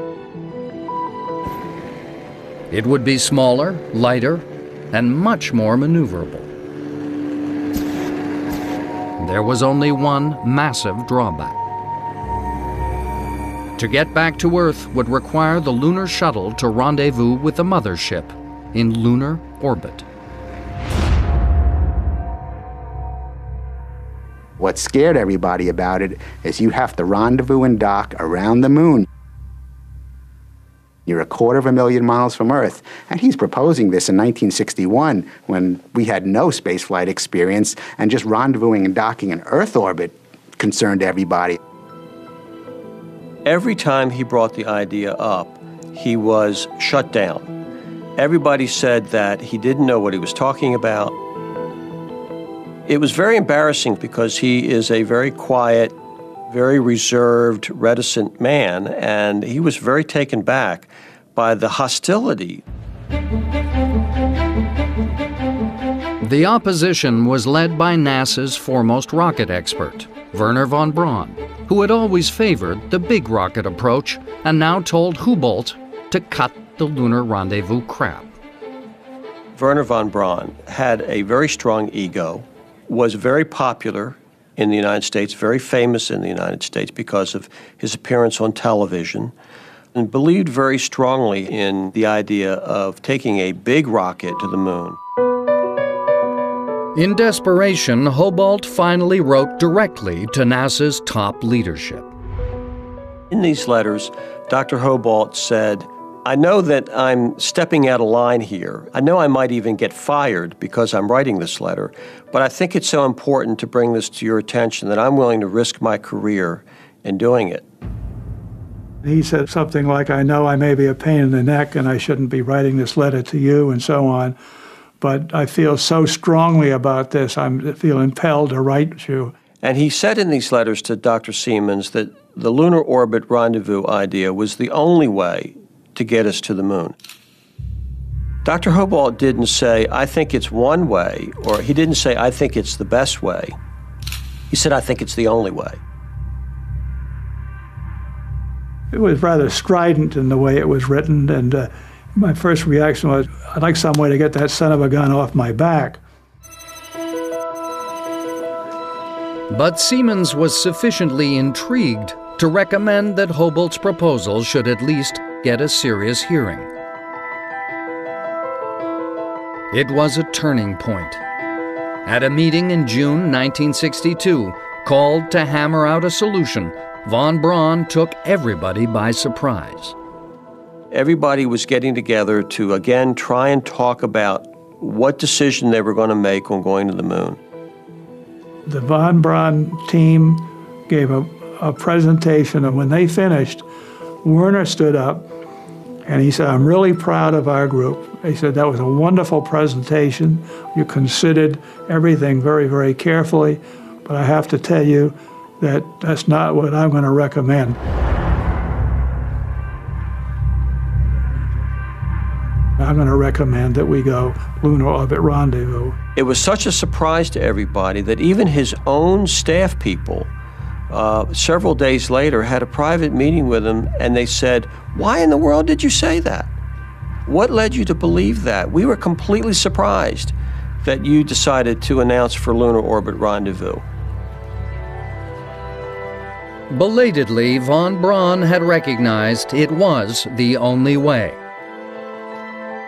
It would be smaller, lighter, and much more maneuverable. There was only one massive drawback. To get back to Earth would require the lunar shuttle to rendezvous with the mothership in lunar orbit. What scared everybody about it is you have to rendezvous and dock around the moon. You're a quarter of a million miles from Earth. And he's proposing this in 1961 when we had no spaceflight experience and just rendezvousing and docking in Earth orbit concerned everybody. Every time he brought the idea up, he was shut down. Everybody said that he didn't know what he was talking about. It was very embarrassing because he is a very quiet, very reserved, reticent man, and he was very taken back by the hostility. The opposition was led by NASA's foremost rocket expert, Wernher von Braun, who had always favored the big rocket approach and now told Houbolt to cut the lunar rendezvous crap. Wernher von Braun had a very strong ego, was very popular in the United States, very famous in the United States because of his appearance on television, and believed very strongly in the idea of taking a big rocket to the moon. In desperation, Houbolt finally wrote directly to NASA's top leadership. In these letters, Dr. Houbolt said, I know that I'm stepping out of line here. I know I might even get fired because I'm writing this letter, but I think it's so important to bring this to your attention that I'm willing to risk my career in doing it. He said something like, I know I may be a pain in the neck and I shouldn't be writing this letter to you and so on, but I feel so strongly about this, I feel impelled to write you. And he said in these letters to Dr. Seamans that the lunar orbit rendezvous idea was the only way to get us to the moon. Dr. Houbolt didn't say, I think it's one way, or he didn't say, I think it's the best way. He said, I think it's the only way. It was rather strident in the way it was written, and uh, my first reaction was, I'd like some way to get that son of a gun off my back. But Seamans was sufficiently intrigued to recommend that Houbolt's proposal should at least get a serious hearing. It was a turning point. At a meeting in June 1962, called to hammer out a solution, von Braun took everybody by surprise. Everybody was getting together to again try and talk about what decision they were going to make on going to the moon. The von Braun team gave a, a presentation, and when they finished, Wernher stood up and he said, I'm really proud of our group. He said, That was a wonderful presentation. You considered everything very, very carefully, but I have to tell you that that's not what I'm going to recommend. I'm going to recommend that we go lunar orbit rendezvous. It was such a surprise to everybody that even his own staff people uh, several days later, had a private meeting with him, and they said, Why in the world did you say that? What led you to believe that? We were completely surprised that you decided to announce for Lunar Orbit Rendezvous. Belatedly, von Braun had recognized it was the only way.